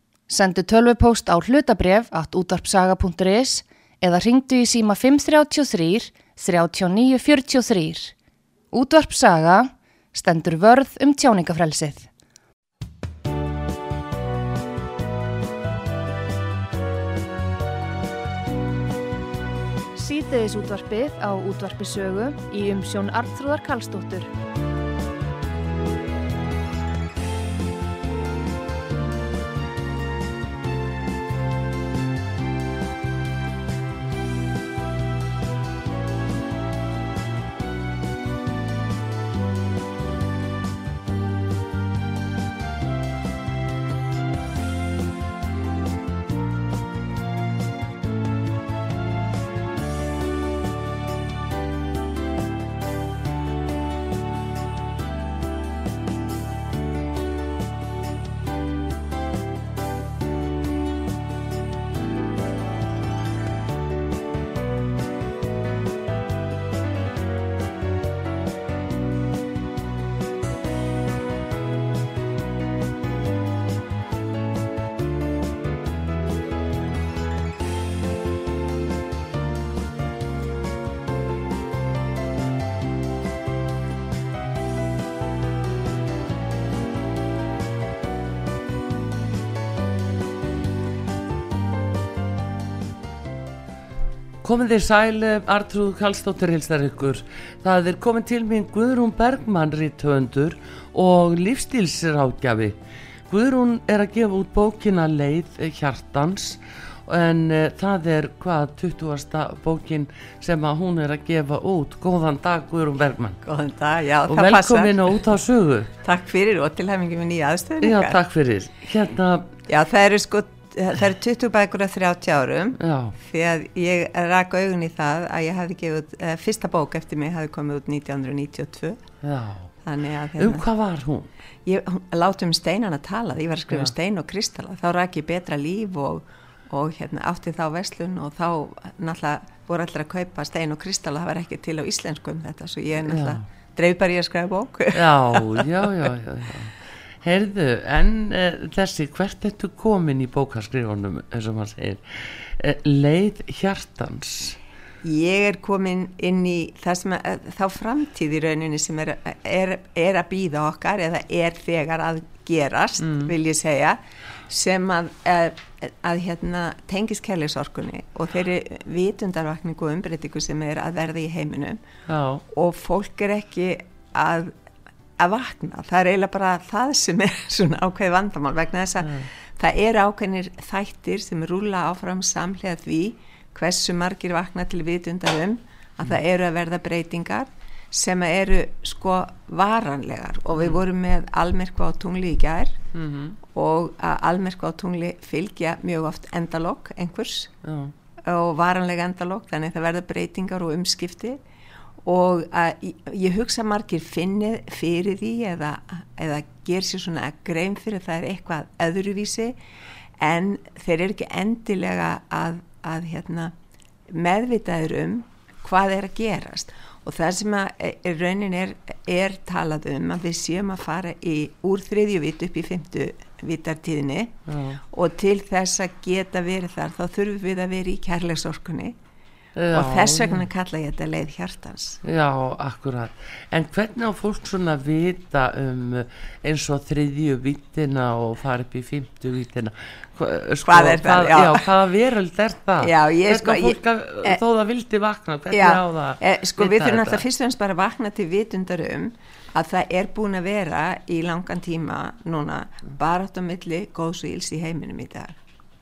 Sendu tölvupóst á hlutabref at útvarpsaga.is eða ringdu í síma 533 3943. Útvarpsaga stendur vörð um tjáningafrelsið. Sýteðis útvarpið á útvarpisögu í umsjón Arnþróðar Karlsdóttur. Komið þér sæl, Artrúð Kallstóttir hilsar ykkur. Það er komið til mín Guðrún Bergmann rítöfundur og lífstílsrákjafi. Guðrún er að gefa út bókina Leið hjartans en uh, það er hvað 20. bókin sem að hún er að gefa út. Góðan dag Guðrún Bergmann. Góðan dag, já og það passar. velkomin á út á sögu. Takk fyrir og tilhæmingi með nýja aðstöðun Já, takk fyrir. Hérna, Já, það eru sko, það eru 20 bækur að 30 árum já, því að ég rak augun í það að ég hefði gefið eh, fyrsta bók eftir mig hefði komið út 1992 já. þannig að Um hérna, hvað var hún? ég láti um steinan að tala ég var að skrifa Já. stein og kristalla þá rak ég betra líf og, og hérna, átti þá veslun og þá náttúrulega voru allir að kaupa stein og kristalla það var ekki til á íslensku um þetta svo ég náttúrulega dreif bara ég að skrifa bók Já, já, já, já, já. Heyrðu, en uh, þessi, hvert ertu komin í bókaskrifunum, eins og maður segir, uh, leið hjartans, Ég er komin inn í að, þá framtíð í rauninni sem er, er, er að býða okkar eða er þegar að gerast, vil ég segja, sem að, að, að hérna, tengis kærleisorkunni og þeirri vitundarvakningu og umbreytingu sem er að verða í heiminum. Já, og fólk er ekki að, að vakna. Það er eiginlega bara það sem er svona ákveði vandamál vegna þess að það eru ákveðnir þættir sem rúla áfram samlega því hversu margir vakna til vitundar um að það eru að verða breytingar sem eru sko varanlegar. Og við vorum með almerku á tungli í gær mm og að almerku á tungli fylgja mjög oft endalokk einhvers og varanlega endalokk þannig að það verða breytingar og umskipti og að, ég- hugsa margir finni fyrir því eða, eða ger sér svona grein fyrir að það er eitthvað öðruvísi. En þeir eru ekki endilega að, að hérna, meðvitaður um hvað er að gerast. Og það sem að er, raunin er, er talað um að við séum að fara í, úr þriðju vit upp í fymtu vitartíðinni. Já, og til þess að geta verið þar þá þurfum við að vera í kærleiksorkunni já. og þess vegna kalla ég þetta leið hjartans Já, akkurat. En hvernig á fólk svona vita um eins og þriðju vítina og fara upp í fymtu? Hva, sko, Hvað er það? Já. já, hvaða veröld er það? Já, ég sko, fólk að, eh, þó það vildi vakna, hvernig á það? eh, sko við þurfum alltaf fyrst og ennst bara að vakna til vitundar um að það er búin að vera í langan tíma núna barátt á milli góðs og íls í heiminum í dag